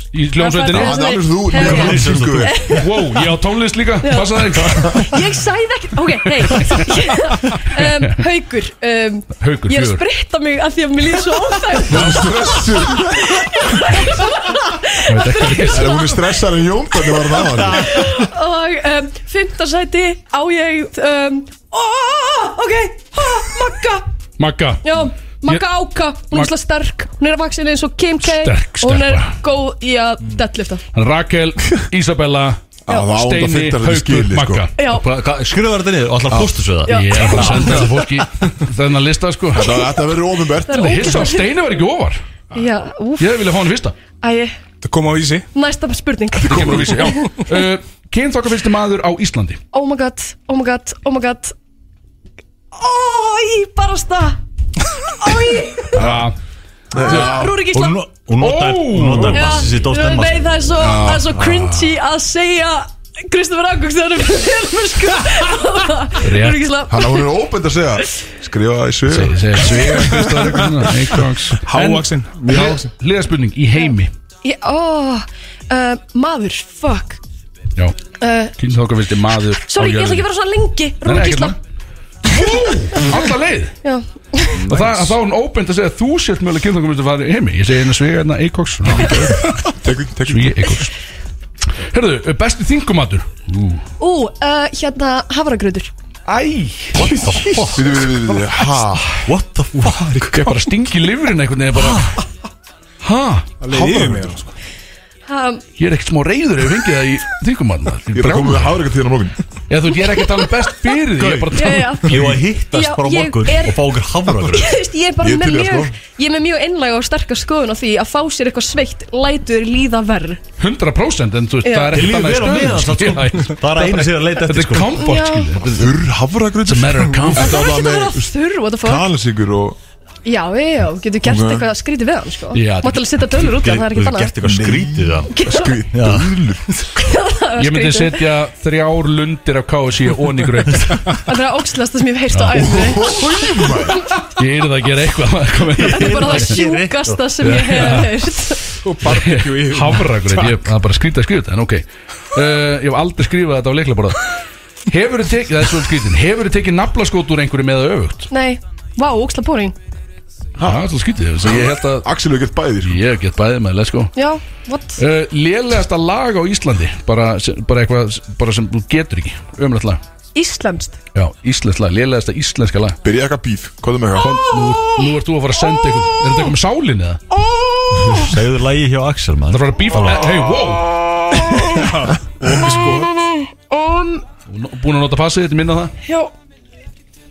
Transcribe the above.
Í hljómsveitinni Það er alveg svo þú Herra. Ég er lífsyngu Wow, ég á tónlist líka, passa það Ég sæði ekki, ok, nei um, Haukur um, Haukur, Ég er að fjögur. spritta mig af því að mér líður svo óþægt Það er stressur Það er hún er stressar en Jón Bötn var það var Og um, fymta sæti á ég um, ó, Ok, ó, Magga Magga Já, Magga Áka, hún Mag- er slag sterk Hún er að vaksin eins og Kim K Sterk Og hún er stelpa. góð í að deadlifta Rakel, Isabella Það var ánda Steini, fyrir þetta Haukur, skili sko Magga Já, Skrifaðu þetta niður og ætlar að fóstus við það Já. Ég er bara að senda það fólki þennan lista sko Það- Þetta verður ofinbært það er Hilsa, ógæst Steini var ekki ofar Já, úf, Ég hefði viljað fá hann í fyrsta æ, Það kom á ísi næsta spurning Kemur að vísi, já uh, Kynþokka fyrsti maður á Íslandi Oh my god, oh my god, oh my god Ói, barasta Ói Já, Ah, Rúrik Ísla Og no- Og notar Ó. notar Já, passi sitt sko. óstemma Nei, það er svo, það er svo cringy að segja Kristoffer um- Angungs þegar hann er fjölmur sko Rúrik Ísla Hann hún er óbænt að segja Skrifa í svið segir segir Svegar fyrsta Einhverjangs Hávaksin Liðaspurning í heimi Ég- Ó, uh, maður, fuck Já, uh, kynþokka fyrsti maður Sorry, ég ætla ekki að vera svona lengi Rúrik Ísla Alla leið Já, og það, þá er hún óbeint að segja að þú sért mögulega kynþangumist að fara heimi ég segi henni svega hérna Eikoks Tekur, tekur Svíi Eikoks Herðu, besti þingumatur Ú, uh, hérna hafragröður Æ, Við, við, við, við, ha What the fuck ég bara stingi lifurinn einhvern veginn bara Hæ, Það leiði yfir mig sko. um, ég er ekkert smá reyður ef ég fengið það í Ég er að koma þingumatur með hafrika til þér á morgun Ég þú, ég er ekki að tala um best fyrir því Ég er bara að já, tala um já. Ég var að hittast Já, bara á ég morgun er- og fá okkur hafragröð Þú veist, ég er bara Ég er með til í það, mjög Ég er með mjög einlæg og sterka skoðun á því að fá sér eitthvað sveitt lætur líða verð 100% en þú veist, Já. það er Ég ekkert líður vel á annað í meðan, stöðum, samt, skilja. sko. Það er að einu sér að leita Þetta eftir er sko komfort, Já. skilja Þurr hafragröð It's a matter of comfort. Það er Það ekkert að vera með þurr what the fuck kalinsingur og Já, já, já, getur gert Ok. eitthvað skrítið við hann sko Já, Mátt alveg setja dölur út af það, það er ekkert Þú annað gert eitthvað skrítið það skrið Döðlur Það var Ég myndi skrítið. setja þrjár lundir af KSI og í gröð Það er að ógslast það sem ég hef heyrst á æfni Ég er það að gera eitthvað maður, kom Þetta er bara það Ég heyri eitthvað. sjúkasta sem ég hef heyrst í- Hafragröð, ég það er bara skrítið að skrifa þetta en ok, uh, ég hef aldrei skrifað þetta á leiklaborða Hefur þið tekið, það er svolítið skrítin Hefur þið tekið naflaskót úr einhverju með öfugt? Nei, vá, ógslag boring Það er svolítið skrítið, þess að ég held að Axel hefur gett bæði sko. Ég hef gett bæðið með, let's go Já, what? uh, Lélegasta lag á Íslandi bara, sem- bara eitthvað bara sem þú getur ekki, ömrætt lag Íslandst Já, íslensk lag, lélegasta íslenska lag Byrja eitthvað bíf Hvað er með eitthvað Nú, nú ert þú að fara að senda eitthvað Er þetta eitthvað með sálinn eða? Segðu lagi hjá Axel Það maður er að fara að bífa Hei, wow Um, Búin að nota passið þetta minna það já